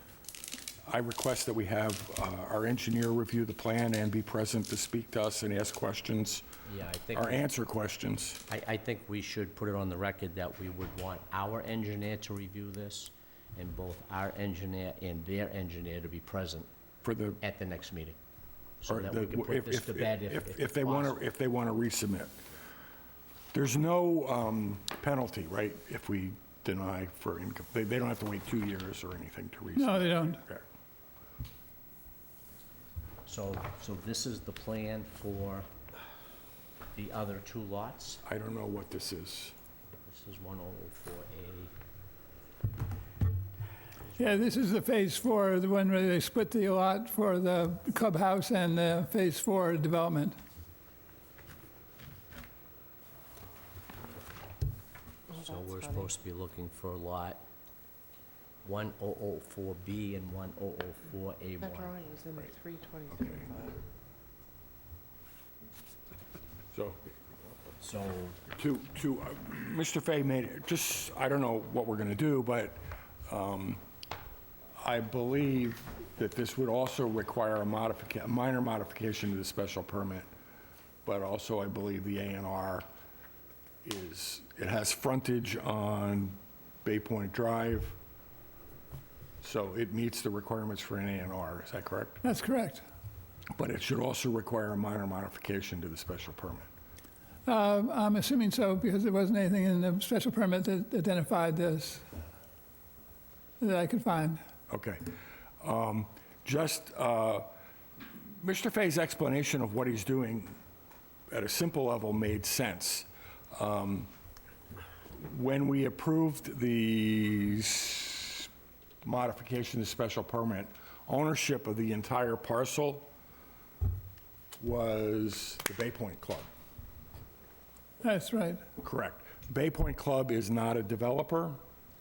I request that we have uh, our engineer review the plan and be present to speak to us and ask questions, Yeah, I think, or answer questions. I, I think we should put it on the record that we would want our engineer to review this, and both our engineer and their engineer to be present For the, at the next meeting, so or that we can the, put this if, to bed if, if, if they want possible. to, if they want to resubmit. There's no um, penalty, right, if we deny for income, they, they don't have to wait two years or anything to resubmit? No, they don't. Okay. So, so this is the plan for the other two lots? I don't know what this is. This is 104A. Yeah, this is the phase four, the one where they split the lot for the clubhouse and the phase four development. So we're supposed to be looking for lot 1004B and 1004A1. That drawing is in the three twenty-three file. So, So, to, to, uh, Mr. Fay made, it. just, I don't know what we're going to do, but um, I believe that this would also require a modification, a minor modification to the special permit, but also I believe the A and R is, it has frontage on Bay Point Drive, so it meets the requirements for an A and R, is that correct? That's correct. But it should also require a minor modification to the special permit. Uh, I'm assuming so because there wasn't anything in the special permit that identified this that I could find. Okay. Um, Just, uh, Mr. Fay's explanation of what he's doing at a simple level made sense. Um, When we approved the s- modification to special permit, ownership of the entire parcel was the Bay Point Club. That's right. Correct. Bay Point Club is not a developer,